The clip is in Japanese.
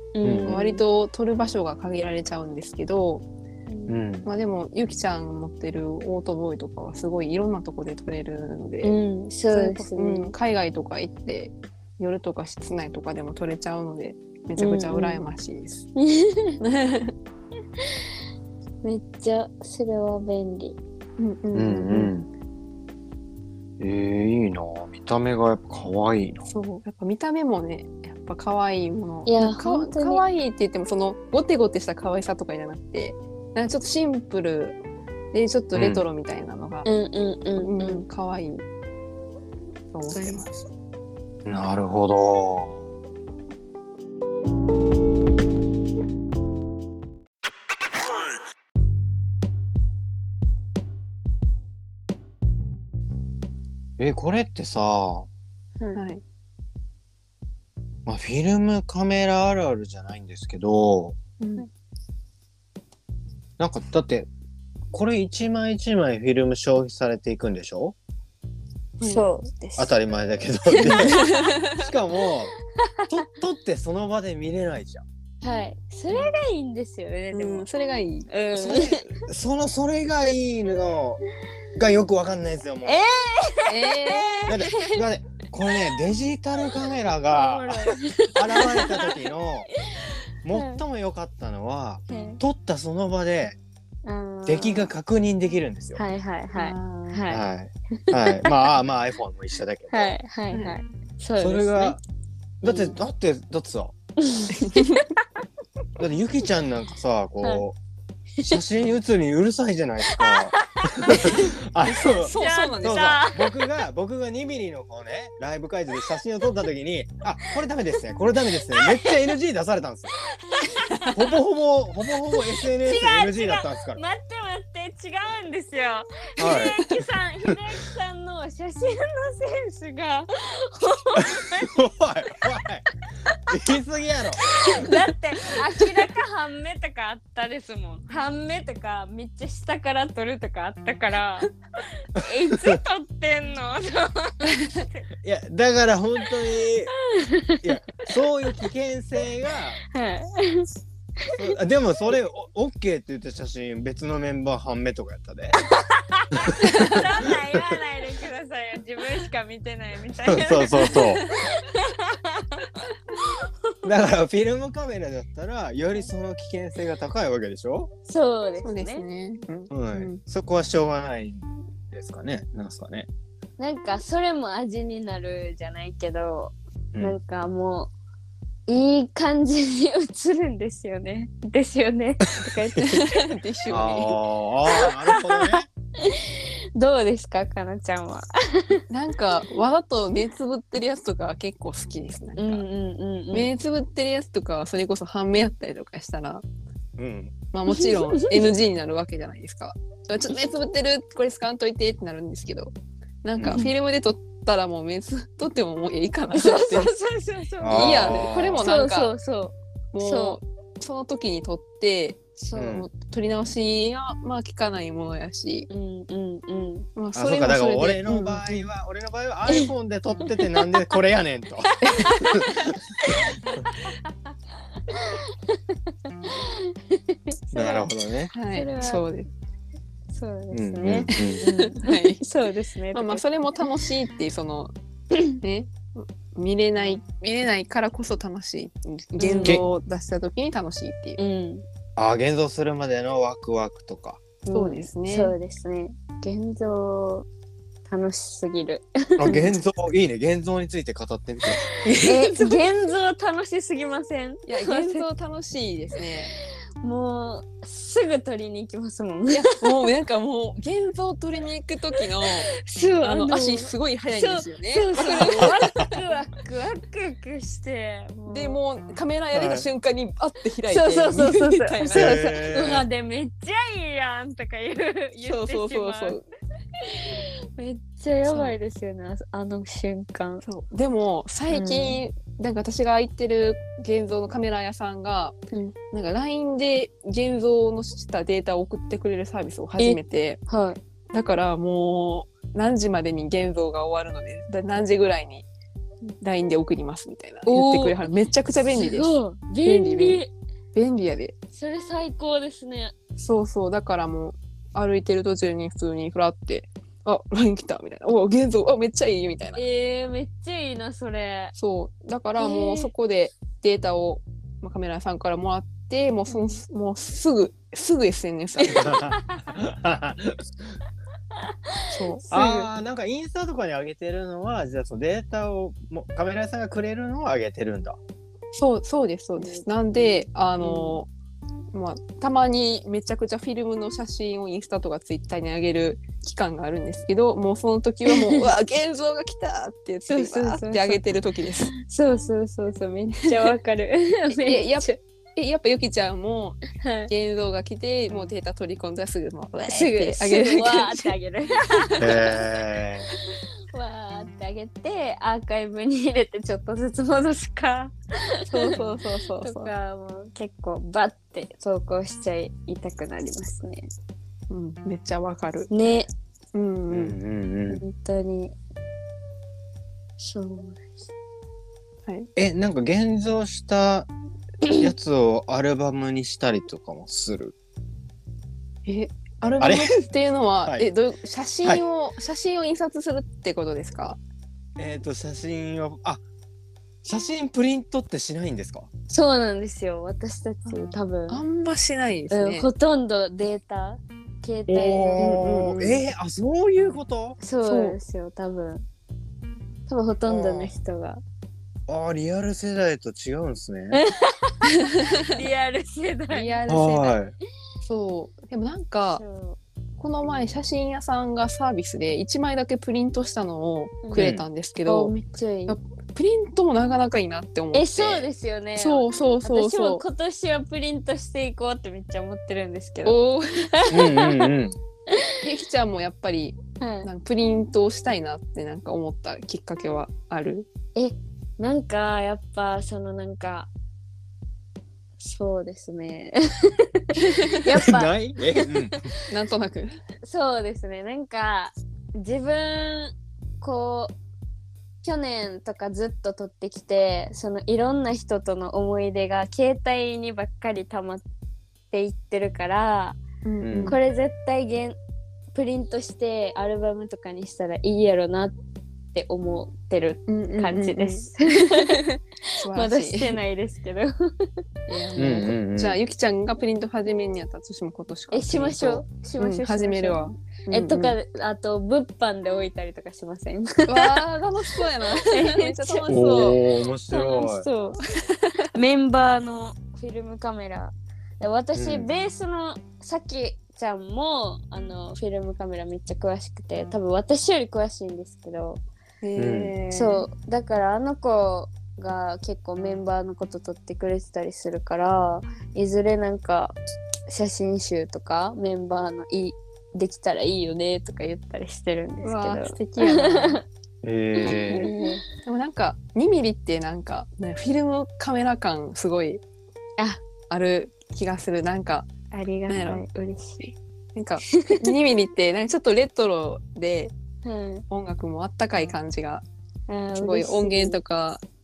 うん割、と取る場所が限られちゃうんですけど、うんうん。まあ、でもゆきちゃん持ってるオートボーイとかはすごいいろんなとこで取れるので、うん、そうそれでこすそね。うん、海外とか行って夜とか室内とかでも取れちゃうのでめちゃくちゃ羨ましい です。めっちゃそれは便利。うんううんうん。えー、いいな見た目がやっぱ可愛いな。そうやっぱ見た目もねやっぱ可愛いものいやか本当に可愛いって言ってもそのゴテゴテした可愛さとかじゃなくてなんかちょっとシンプルでちょっとレトロみたいなのが、うんうんうんうん可愛いと思ってます。なるほど。え、これってさ、うん。はい、まあ、フィルムカメラあるあるじゃないんですけど、うんなんかだって、これ一枚一枚フィルム消費されていくんでしょそうです。当たり前だけど。しかも、と撮ってその場で見れないじゃん。はい。それがいいんですよね、でうも ん、。それがいい。うん。それそのそれがいいのがよくわかんないですよもう。ええだってだってこれねデジタルカメラおもが ろい現れた時の最も良かったのは撮ったその場でうん出来が確認できるんですよ。はいはいー、はあい。ーは、はいはい、 まあまあ iPhone も一緒だけど、い。はいはいはい。そうですそね。れがだってうんだってだって さだってゆきちゃんなんかさこう写真写るにうるさいじゃないです か。あそうそうそうなんでそうすよそう。僕が僕が2ミリのこうねライブ会場で写真を撮った時に「あこれダメですねこれダメですね」めっちゃ NG 出されたんですよ。ほぼほぼほぼほぼ SNS の NG だったんですから。待って待って違うんですよ。はい秀明さん秀明さんの写真のセンスがおいおい言い過ぎやろ。だって明らか半目とかあったですもん半目とかめっちゃ下から撮るとかあったからえいつ撮ってんのいやだから本当にいやそういう危険性があでもそれお OK って言った写真別のメンバー半目とかやったで。そんなん言わないでくださいよ自分しか見てないみたいなそうそう そう。だからフィルムカメラだったらよりその危険性が高いわけでしょ、そうそうですね。はいうんそこはしょうがないんですかねなんすかね、なんかそれも味になるじゃないけど、うなんん、かもういい感じに映るんですよね ですよねとか言ってでしあーょあーなるほどね どうですかかなちゃんはうね。なんかわざと目つぶってるやつとか結構好きです。なんか、うん 目つぶってるやつとかはそれこそ半目やったりとかしたら、うんまあもちろん NG になるわけじゃないですか。ちょっと目つぶってるこれ使わんといてってなるんですけど、なんかうんフィルムで撮ったらもう目つ 撮 ってももういいかなって。 そうそうそうそうそうあーいいやこれもなんかそうそうそうもそうその時に撮ってその、う撮り直しはまあ聞かないものやし、うんうんうん。まあ、あそそうれかもだそかられで俺の場合は、俺の場合は iPhone で撮っててなんでこれやねんと なるほどねうんはそれはいそうです、そううでんすうんね。うんはい うんそうですね。まあまあとかそれも楽しいっていうそのね見れない見れないからこそ楽しい言動を出した時に楽しいっていう、うん。ああ現像するまでのワクワクとかそうですねそうですね。現像楽しすぎる。あ現像いいね現像について語ってみてえ、 現像楽しすぎません。いや現像楽しいですねもうすぐ取りに行きますもん。いやもうなんかもう現像取りに行く時のすぐあの足そうすごい速いんですよねそうそう。わかワるクワクワクワクして。もうでもうカメラやれた瞬間にあって開いてそうそうそうそう見るみそうたいなそうそうへー馬でめっちゃいいやんとか言う言そっうてしそまううそうそうめっちゃやばいですよねああの瞬間そうでも最近、なんか私が行ってる現像のカメラ屋さんが、うんなんか LINE で現像のしたデータを送ってくれるサービスを始めてはいだからもう何時までに現像が終わるのでだ何時ぐらいに LINE で送りますみたいな言おっーてくれはるめちゃくちゃ便利ですごい便便利利便便利やでそれ最高ですねそうそうだからもう歩いてる途中に普通にフラって「あ LINE 来た」みたいな「お現像あめっちゃいい」みたいなえー、めっちゃいいなそれそうだからもへうえそこでデータを、まあ、カメラ屋さんからもらってもうそのもうすぐすぐ SNS だねそうああなんかインスタとかに上げてるのはじゃあそのデータをもカメラ屋さんがくれるのを上げてるんだそうそうですそうですなんであの、まあ、たまにめちゃくちゃフィルムの写真をインスタとかツイッターに上げる期間があるんですけどもうその時はもう 「うわ現像が来た!」って言ってそうそうそうわーって上げてる時ですそうそうそうそうめっちゃわかるや めっちえやっぱゆきちゃんもゃはい現像が来てもうデータ取り込んだらすぐもうわーってすあぐげるすぐわーってあげる へーわーってあげてアーカイブに入れてちょっとずつ戻すかそうそうそうそうとそう、かもう結構バッて投稿しちゃいたくなりますね。うん、めっちゃわかるね、うんううん、んうんうん本当に。そうです。はいえなんか現像したやつをアルバムにしたりとかもするえアルバムっていうのは、あれはいえどういう写真を、写真を印刷するってことですか えっ、と写真をあ写真プリントってしないんですかそうなんですよ。私たち多分、あんましないですうん、ね、ほとんどデータ、携帯の。おうんうんうんーえー、あそういうことそうなんですよ、多分。多分ほとんどの人が。あーリアル世代と違うんですね。リアル世リ。アル世代はそうでもなんかそこの前写真屋さんがサービスで1枚だけプリントしたのをくれたんですけう。ど、あめっちゃいいや。っプリントもなかなかいいなって思ってえ、そうですよね。そうそうそう私もそう今年はプリントしていこうってめっちゃ思ってるんですけど。おおい。うんうんうん。ゆきちゃんもやっぱりはいなんかプリントをしたいなってなんか思ったきっかけはあるなんかやっぱそのなんかそうです ねやっぱ ない？え、うん。なんとなく。そうですねなんか自分こう去年とかずっと撮ってきてそのいろんな人との思い出が携帯にばっかり溜まっていってるからうんこれ絶対現プリントしてアルバムとかにしたらいいやろなって思ってる感じで。す。 素晴まらだししいてないですけど。いやもうんううんうんじゃあゆきちゃんがプリント始めんにやったら私も今年からえしましょうしプリンまト。しょう、しましょうんう始めるわ。えとかうんあと物販で置いたりとかしません楽うん。わあ楽しそう やな。めっちゃ楽しそう。おお面しそうメンバーのフィルムカメラで私、うんベースのさきちゃんもあのフィルムカメラめっちゃ詳しくて多分私より詳しいんですけど、へーそうだからあの子が結構メンバーのこと撮ってくれてたりするからいずれなんか写真集とかメンバーのいいできたらいいよねとか言ったりしてるんですけうどわあ素敵やな。えー。うんでもなんか2ミリってなんかねフィルムカメラ感すごいあある気がするなんかありがたなんやい嬉しいなんかニミニってなんかちょっとレトロでうん音楽もあったかい感じがあーすごい嬉し音源とか